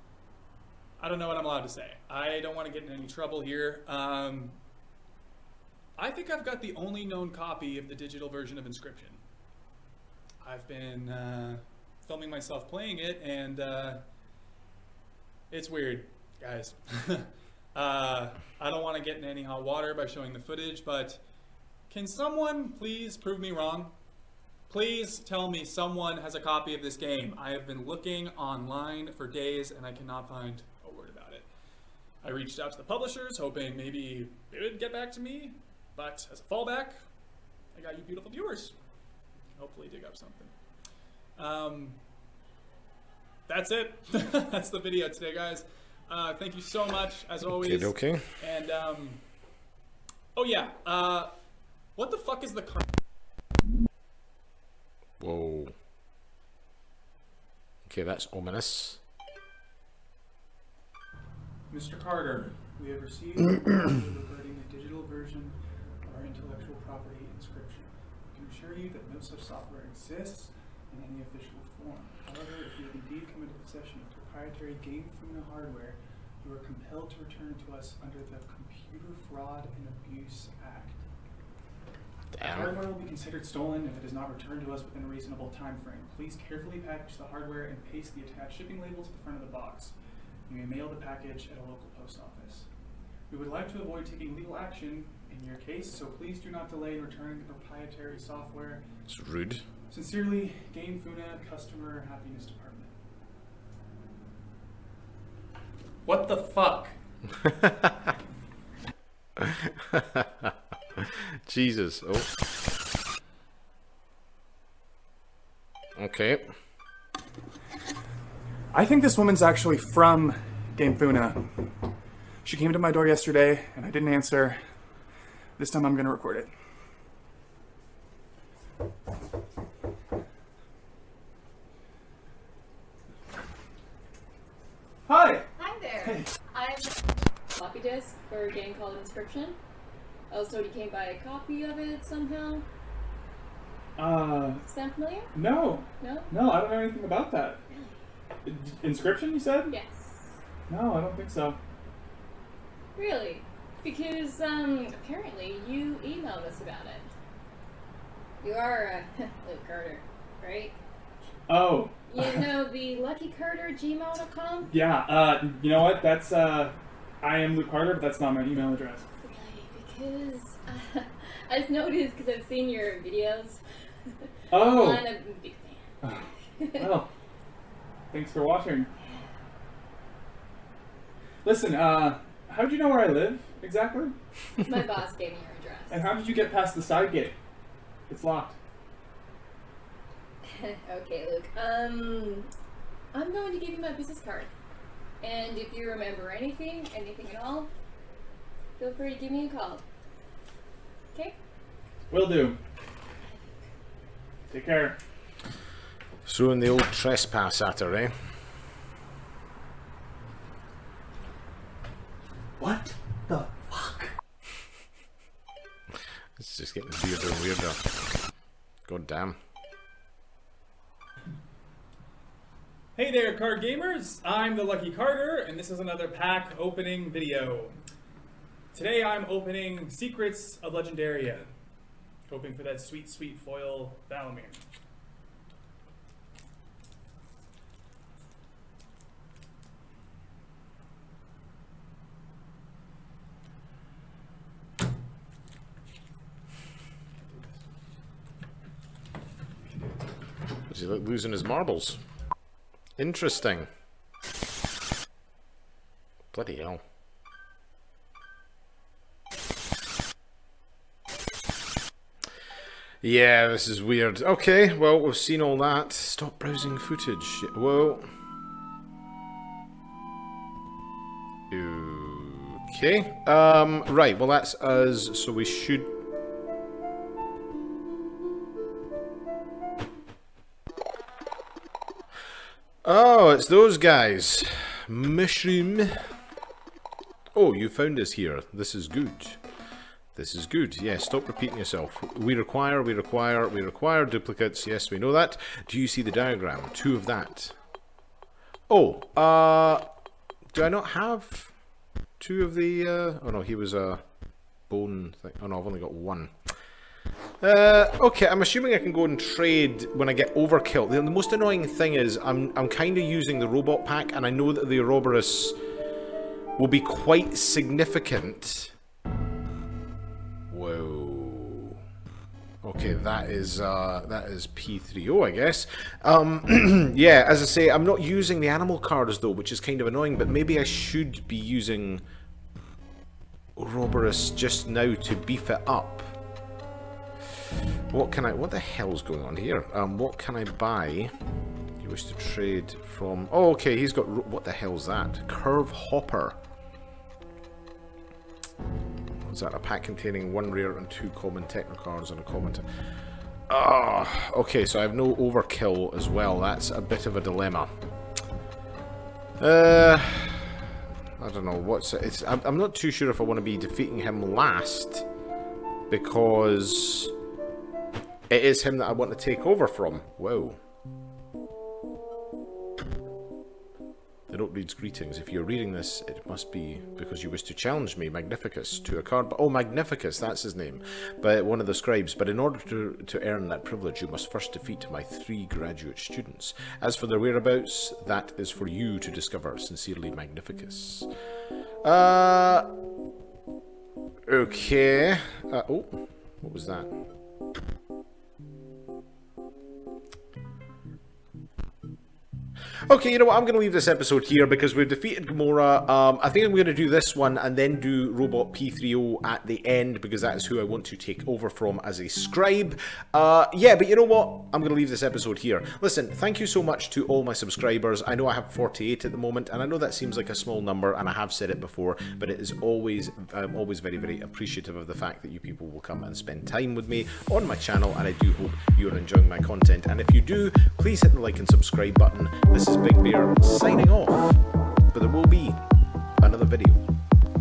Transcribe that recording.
I don't know what I'm allowed to say. I don't want to get in any trouble here. Um, I think I've got the only known copy of the digital version of Inscryption. I've been uh, filming myself playing it, and uh, it's weird, guys. uh, I don't want to get in any hot water by showing the footage, but can someone please prove me wrong? Please tell me someone has a copy of this game. I have been looking online for days and I cannot find a word about it. I reached out to the publishers hoping maybe they would get back to me, but as a fallback, I got you beautiful viewers. Hopefully dig up something. Um, that's it. that's the video today, guys. Uh, thank you so much, as always. Okay, okay. And, um, oh yeah, uh, what the fuck is the car? Whoa. Okay, that's ominous. Mr. Carter, we have received regarding the digital version of our intellectual property Inscryption. I can assure you that no such software exists in any official form. However, if you have indeed come into possession of proprietary Game Funa hardware, you are compelled to return to us under the Computer Fraud and Abuse Act. The Damn. hardware will be considered stolen if it is not returned to us within a reasonable time frame. Please carefully package the hardware and paste the attached shipping label to the front of the box. You may mail the package at a local post office. We would like to avoid taking legal action in your case, so please do not delay in returning the proprietary software. It's rude. Sincerely, Game Funad Customer Happiness Department. What the fuck? Jesus. Oh. Okay. I think this woman's actually from Game Funa. She came to my door yesterday and I didn't answer. This time I'm gonna record it. Hi! Hi there. Hey. I'm floppy disk for a game called Inscryption. I was told you came by a copy of it somehow. Uh, Sound familiar? no. No? No, I don't know anything about that. Inscryption, you said? Yes. No, I don't think so. Really? Because um, apparently you emailed us about it. You are uh, Luke Carter, right? Oh, You know the Lucky Carter gmail.com? yeah, uh, you know what? That's, uh, I am Luke Carter, but that's not my email address. Really? Because uh, I just noticed because I've seen your videos. Oh. I'm a big fan. Well, thanks for watching. Listen, uh, how did you know where I live exactly? My boss gave me your address. And how did you get past the side gate? It's locked. okay, Luke. Um, I'm going to give you my business card. And if you remember anything, anything at all, feel free to give me a call. Okay? Will do. Take care. Throwing the old trespass at her, eh? What the fuck? It's just getting weirder and weirder. God damn. Hey there, card gamers! I'm the Lucky Carter, and this is another pack opening video. Today I'm opening Secrets of Legendaria, hoping for that sweet, sweet foil Valamir. Losing his marbles? Interesting. Bloody hell. Yeah, this is weird. Okay, well, we've seen all that. Stop browsing footage. Whoa. Okay. Um, right, well, that's us, so we should Oh, it's those guys. Mushroom. Oh, you found us here. This is good. This is good. Yes, stop repeating yourself. We require, we require, we require duplicates. Yes, we know that. Do you see the diagram? Two of that. Oh, uh, do I not have two of the, uh, oh no, he was a bone thing. Oh no, I've only got one. Uh, okay, I'm assuming I can go and trade when I get overkill. The, the most annoying thing is I'm I'm kind of using the robot pack, and I know that the Ouroboros will be quite significant. Whoa. Okay, that is uh, that is P3O, I guess. Um, yeah, as I say, I'm not using the animal cards though, which is kind of annoying. But maybe I should be using Ouroboros just now to beef it up. What can I... What the hell's going on here? Um, what can I buy? You wish to trade from... Oh, okay, he's got... What the hell's that? Curve Hopper. What's that? A pack containing one rare and two common techno cards and a common... Ah, oh, okay, so I have no overkill as well. That's a bit of a dilemma. Uh... I don't know, what's it? It's, I'm not too sure if I want to be defeating him last. Because... It is him that I want to take over from. Whoa. The note reads greetings. If you're reading this, it must be because you wish to challenge me, Magnificus, to a card. Oh, Magnificus, that's his name. But one of the scribes. But in order to, to earn that privilege, you must first defeat my three graduate students. As for their whereabouts, that is for you to discover. Sincerely, Magnificus. Uh. Okay. Uh, oh, what was that? Okay, you know what? I'm going to leave this episode here because we've defeated Grimora. Um, I think I'm going to do this one and then do Robot P3O at the end because that is who I want to take over from as a scribe. Uh, yeah, but you know what? I'm going to leave this episode here. Listen, thank you so much to all my subscribers. I know I have 48 at the moment, and I know that seems like a small number, and I have said it before, but it is always, I'm always very, very appreciative of the fact that you people will come and spend time with me on my channel, and I do hope you're enjoying my content. And if you do, please hit the like and subscribe button. This is Big Bear signing off, but there will be another video.